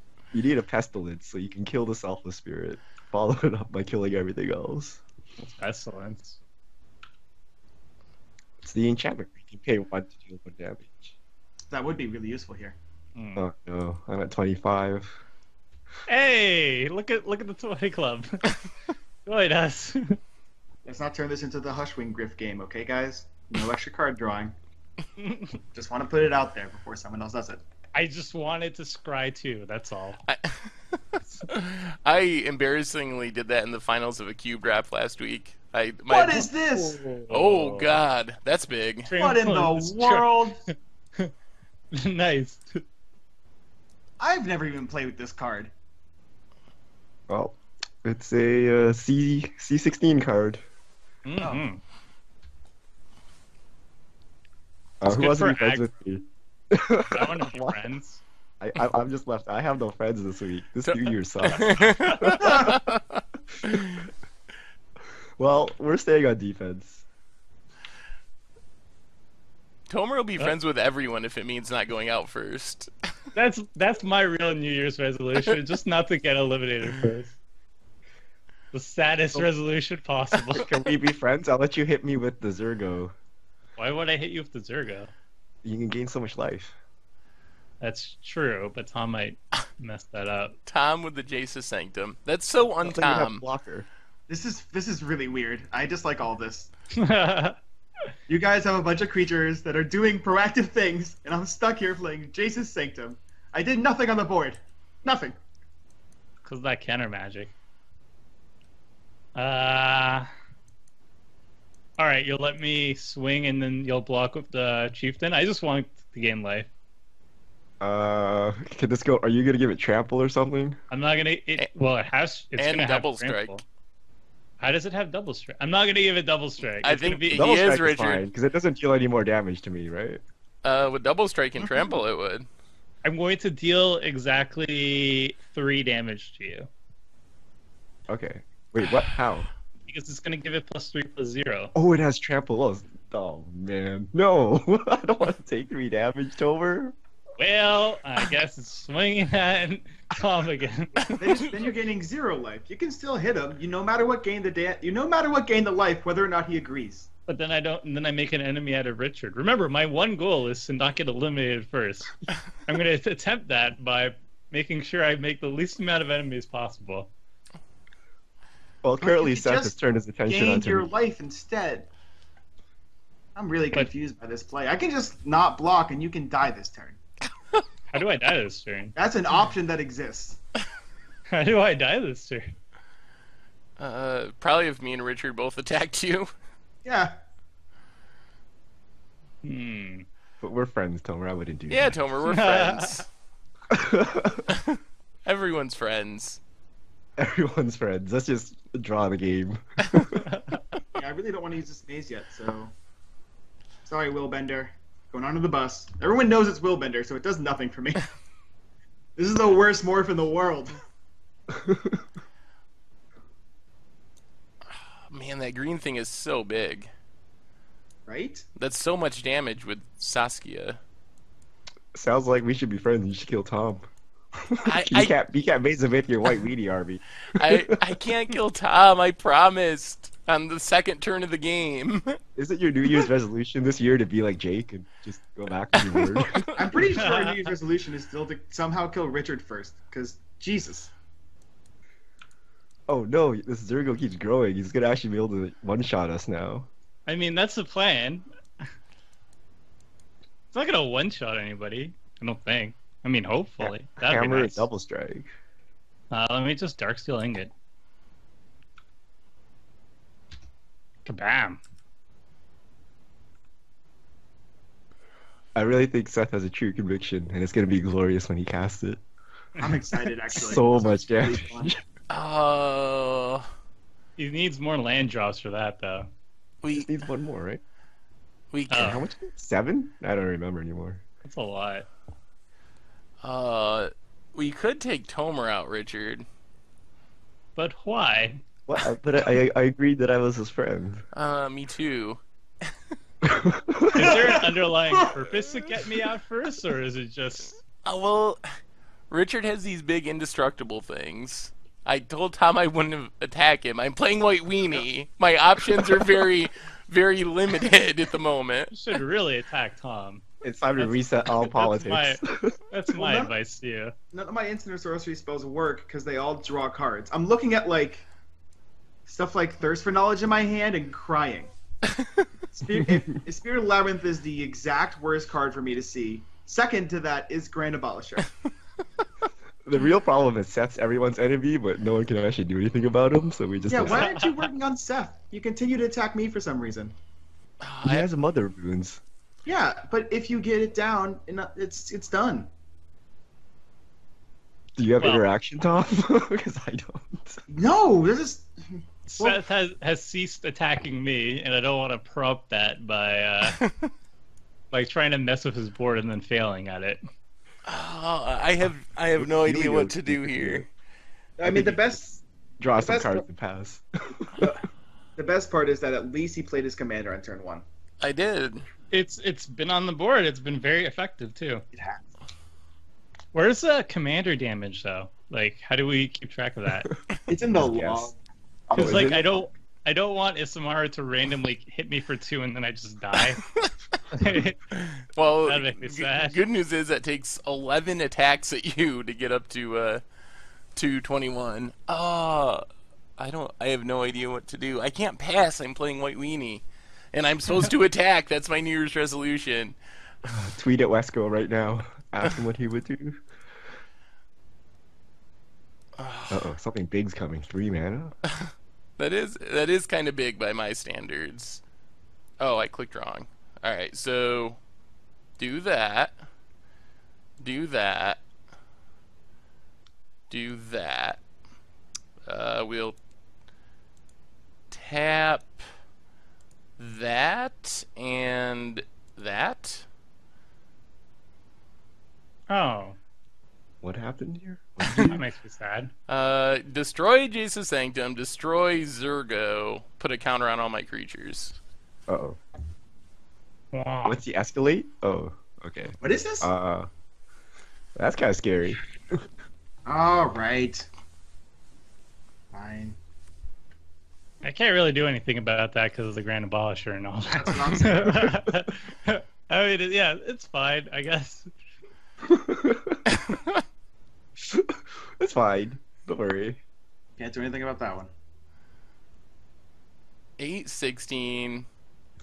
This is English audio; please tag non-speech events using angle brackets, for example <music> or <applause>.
You need a pestilence so you can kill the selfless spirit. Follow it up by killing everything else. Excellent. It's the enchantment. You can pay one to deal one damage. That would be really useful here. Hmm. Oh no, I'm at 25. Hey, look at look at the toy club. <laughs> Join us. Let's not turn this into the Hushwing Gryff game, okay, guys? No extra card drawing. <laughs> Just want to put it out there before someone else does it. I just wanted to scry too. That's all. I, <laughs> I embarrassingly did that in the finals of a cube draft last week. I my, What is this? Oh God, that's big. What in the <laughs> world? nice. I've never even played with this card. Well, it's a uh, C C16 card. Mhm. Uh, It's who good wants to for be ag- with me? I want to <laughs> be Why? friends. I, I, I'm just left. I have no friends this week. This New Year <laughs> sucks. <laughs> well, we're staying on defense. Tomer will be Uh. friends with everyone if it means not going out first. That's that's my real New Year's resolution, just not to get eliminated first. The saddest Oh. resolution possible. Can we be friends? I'll let you hit me with the Zurgo. Why would I hit you with the Zurgo? You can gain so much life. That's true, but Tom might <laughs> mess that up. Tom with the Jace's Sanctum. That's so I thought un-Tom. blocker. This is this is really weird. I dislike all this. <laughs> You guys have a bunch of creatures that are doing proactive things, and I'm stuck here playing Jace's Sanctum. I did nothing on the board. Nothing. Cause that counter magic. Uh. All right, you'll let me swing and then you'll block with the chieftain. I just want to gain life. Uh, can this go? Are you gonna give it trample or something? I'm not gonna. It, well, it has. It's and gonna double have trample. strike. How does it have double strike? I'm not gonna give it double strike. I It's gonna think be. He Double is, strike Richard. fine because it doesn't deal any more damage to me, right? Uh, with double strike and trample, it would. I'm going to deal exactly three damage to you Okay. Wait, what? How? Because it's gonna give it plus three plus zero. Oh, it has trample. Oh, oh man, no! <laughs> I don't want to take three damage, Tomer. Well, I guess it's swinging at Tom again. <laughs> then, then you're gaining zero life. You can still hit him. You no matter what gain the da- you no matter what gain the life, whether or not he agrees. But then I don't. And then I make an enemy out of Richard. Remember, my one goal is to not get eliminated first. <laughs> I'm going to attempt that by making sure I make the least amount of enemies possible. Well, currently you Seth has turned his attention Gained onto your me. life instead. I'm really But- confused by this play. I can just not block and you can die this turn. <laughs> How do I die this turn? That's an option that exists. <laughs> How do I die this turn? Uh, probably if me and Richard both attacked you. Yeah. Hmm. But we're friends, Tomer. I wouldn't do Yeah, Tomer, we're <laughs> friends. Everyone's friends. <laughs> Everyone's friends. Let's just draw the game. <laughs> yeah. I really don't want to use this maze yet, so. Sorry, Willbender. Going onto the bus. Everyone knows it's Willbender, so it does nothing for me. <laughs> this is the worst morph in the world. <sighs> Man, that green thing is so big. Right? That's so much damage with Saskia. Sounds like we should be friends. You should kill Tom. <laughs> I- you I- can't. You can't maze him with your white weenie army. I I can't kill Tom. I promised on the second turn of the game. <laughs> Is it your New Year's resolution this year to be like Jake and just go back to your <laughs> word? I'm pretty sure our New Year's resolution is still to somehow kill Richard first, because Jesus. oh no, this Zurgo keeps growing. He's gonna actually be able to one shot us now. I mean, that's the plan. It's not gonna one shot anybody. I don't think. I mean, hopefully. That'd be Hammer nice. double strike. Uh, let me just Darksteel Ingot. Kabam. I really think Seth has a true conviction, and it's gonna be glorious when he casts it. I'm excited, actually. <laughs> so much Really fun. damage. Oh, He needs more land drops for that, though. we Just needs one more, right? we Oh. How much? Seven? I don't remember anymore. That's a lot. Uh we could take Tomer out, Richard. But why? What? I- But I, I agreed that I was his friend. Uh, me too. Is there an underlying purpose to get me out first, or is it just. Uh, well, Richard has these big indestructible things. I told Tom I wouldn't attack him. I'm playing White Weenie. My options are very, very limited at the moment. You should really attack Tom. It's time to That's- reset all that's <laughs> politics. That's my Well, <laughs> advice to you. None of my instant or sorcery spells work because they all draw cards. I'm looking at like stuff like Thirst for Knowledge in my hand and crying. <laughs> Spear, if, Spirit Labyrinth is the exact worst card for me to see. Second to that is Grand Abolisher. the real problem is Seth's everyone's enemy, but no one can actually do anything about him, so we just. yeah, why aren't you working on Seth? You continue to attack me for some reason. <sighs> He I, has mother wounds. Yeah, but if you get it down, it's it's done. Do you have Well- interaction, Tom? <laughs> Because I don't. No, this is Well- Seth has, has ceased attacking me, and I don't want to prompt that by uh, <laughs> by trying to mess with his board and then failing at it. oh, I have I have no Here idea what to do here. I mean the best Draw The some best cards part- and pass. <laughs> the best part is that at least he played his commander on turn one. I did. It's it's been on the board. It's been very effective too. It has. Where's the commander damage though? Like, how do we keep track of that? <laughs> It's in the Yes. log. Oh, Because is like it? I don't I don't want Isamaru to randomly hit me for two and then I just die. <laughs> <laughs> Well, That'd make me g- good news is that takes 11 attacks at you to get up to uh 221. Oh, I don't I have no idea what to do. I can't pass. I'm playing White Weenie. And I'm supposed to attack. That's my New Year's resolution. <sighs> Tweet at Wesco right now. Ask him what he would do. <sighs> Uh oh, something big's coming. Three mana. <laughs> That is that is kind of big by my standards. Oh, I clicked wrong. All right, so do that. Do that. Do that. Uh, we'll tap that and that. Oh, What happened here? <laughs> that makes me sad. Uh, destroy Jace's Sanctum, destroy Zurgo, put a counter on all my creatures. Uh-oh. Wow. What's the escalate? Oh, okay. What is this? Uh, that's kind of scary. <laughs> All right. Fine. I can't really do anything about that because of the Grand Abolisher and all that. That's I'm <laughs> mean, yeah, it's fine, I guess. <laughs> it's fine. Don't worry. Can't do anything about that one. Eight sixteen.